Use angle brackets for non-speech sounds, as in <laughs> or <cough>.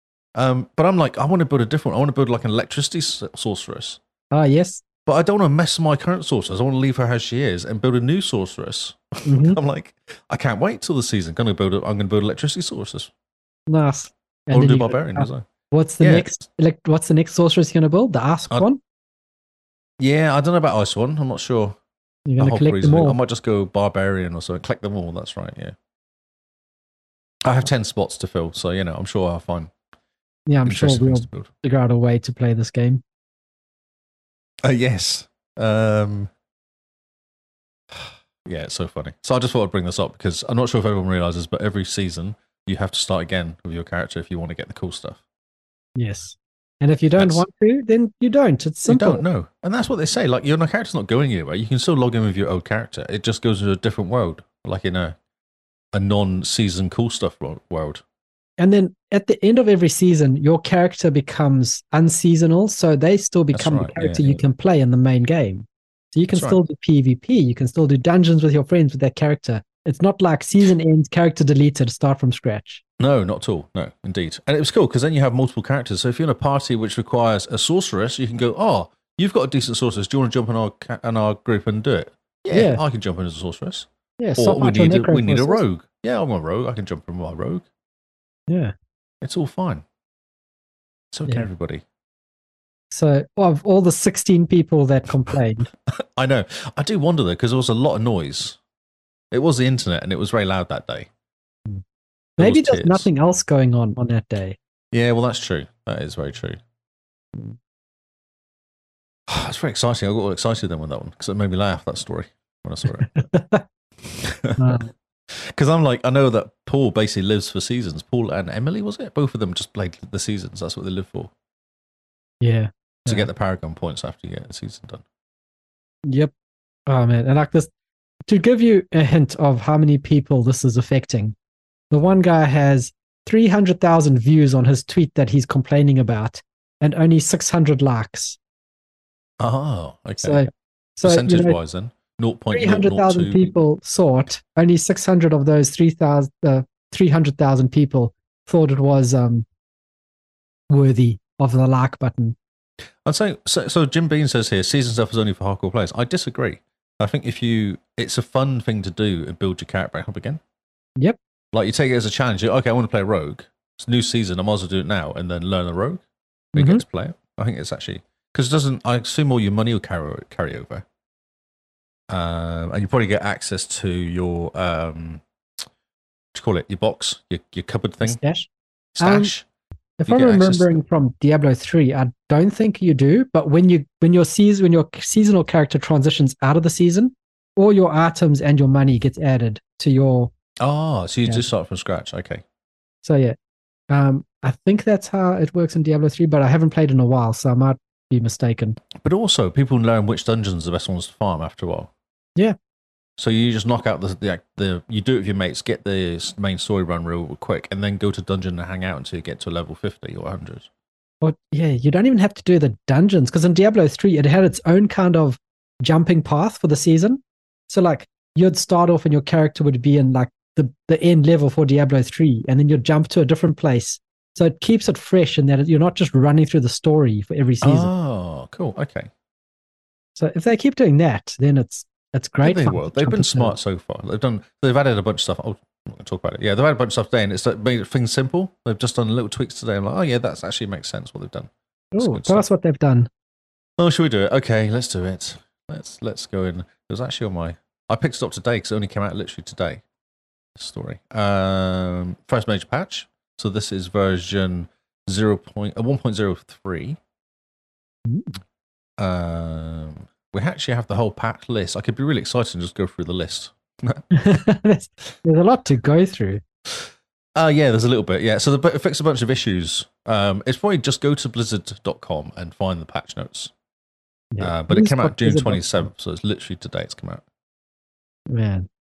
Um, but I'm like, I want to build a different. I want to build like an electricity s- sorceress. Ah, yes. But I don't want to mess with my current sorceress. I want to leave her as she is and build a new sorceress. Mhm. I'm like, I can't wait till the season. Going to build. A, I'm going to build electricity sorceress <laughs> Nice. And or then do you- barbarian. as well. What's the Yeah. Uh, next? Like, what's the next sorceress you're going to build? The Ask I- one. Yeah, I don't know about Ice One. I'm not sure. You're The going to whole collect reason. them all. I might just go Barbarian or something. Collect them all. That's right. Yeah. I have 10 spots to fill. So, you know, I'm sure I'll find yeah, I'm sure interesting we'll things to build. figure out a way to play this game. Uh, yes. Um, <sighs> yeah, it's so funny. So I just thought I'd bring this up because I'm not sure if everyone realizes, but every season you have to start again with your character if you want to get the cool stuff. Yes. And if you don't That's- want to, then you don't. It's You simple. don't know. And that's what they say. Like, your character's not going anywhere. You can still log in with your old character. It just goes to a different world, like in a, a non season cool stuff wo- world. And then at the end of every season, your character becomes unseasonal, so they still That's become right, the yeah, character you yeah. can play in the main game. So you can That's still do PvP, you can still do dungeons with your friends with that character. It's not like season ends, character deleted, start from scratch. No, not at all. No, indeed. And it was cool because then you have multiple characters. So if you're in a party which requires a sorceress, you can go, oh, you've got a decent sorceress. Do you want to jump in our, ca- in our group and do it? Yeah, Yeah. I can jump in as a sorceress. Yeah, or swap we out your need, a, necro we need for a sorcerer. rogue. Yeah, I'm a rogue. I can jump in with my rogue. Yeah. It's all fine. It's okay, Yeah. everybody. So of all the 16 people that complained, I know. I do wonder though, because there was a lot of noise. It was the internet, and it was very loud that day. Hmm. There maybe was there's tears. nothing else going on on that day. Yeah, well, that's true. That is very true. <sighs> That's very exciting. I got all excited then with that one because it made me laugh. That story when I saw <laughs> Uh, it. Because I'm like, I know that Paul basically lives for seasons. Paul and Emily, was it? Both of them just played the seasons. That's what they live for yeah. to Yeah. get the Paragon points after you get the season done. Yep. Oh man, and like this to give you a hint of how many people this is affecting. The one guy has 300,000 views on his tweet that he's complaining about and only 600 likes. Oh, Ah, okay. So so you Percentage know, wise, then 0.002 300,000 people saw it. Only 600 of those 3,000 uh, 300,000 people thought it was um worthy of the like button. I'd say so. So Jim Bean says here, season stuff is only for hardcore players. I disagree. I think if you, it's a fun thing to do and build your character back up again. Yep. Like you take it as a challenge. You're, okay, I want to play rogue. It's a new season. I might as well do it now and then learn a rogue. We Mhm. get to play it. I think it's actually because it doesn't. I assume all your money will carry carry over, um, and you probably get access to your um, what do you call it? Your box, your your cupboard thing, Stash. Um, stash. If You I'm get access to- remembering from Diablo three, I don't think you do. But when you when your season when your seasonal character transitions out of the season, all your items and your money gets added to your. oh, so you Yeah. just start from scratch. Okay. So yeah, um, I think that's how it works in Diablo three. But I haven't played in a while, so I might be mistaken. But also, people learn which dungeons are the best ones to farm after a while. Yeah. So you just knock out the the, the you do it with your mates, get the s- main story run real quick, and then go to dungeon and hang out until you get to level fifty or hundred. But yeah, you don't even have to do the dungeons because in Diablo 3, it had its own kind of jumping path for the season. So, like, you'd start off and your character would be in like the, the end level for Diablo 3, and then you'd jump to a different place. So, it keeps it fresh in that you're not just running through the story for every season. Oh, cool. Okay. So, if they keep doing that, then it's it's great. They fun were. to They've jump been into. smart so far. They've done. They've added a bunch of stuff. Oh, I'm not going to talk about it. Yeah, they've added a bunch of stuff today, and it's like made things simple. They've just done little tweaks today. I'm like, oh yeah, that's actually makes sense what they've done. It's Ooh, good tell us what they've done. <laughs> Oh, should we do it? Okay, let's do it. Let's let's go in. It was actually on my. I picked it up today because it only came out literally today. This story. Um, first major patch. So this is version zero point uh, one point zero three. Um, we actually have the whole patch list. I could be really excited and just go through the list. there's, there's a lot to go through. Uh, yeah, there's a little bit. Yeah, so the, it fixed a bunch of issues. Um, it's probably just go to blizzard.com and find the patch notes. Uh, but it Who's came out got June Blizzard dot com? 27th, so it's literally today it's come out. Man,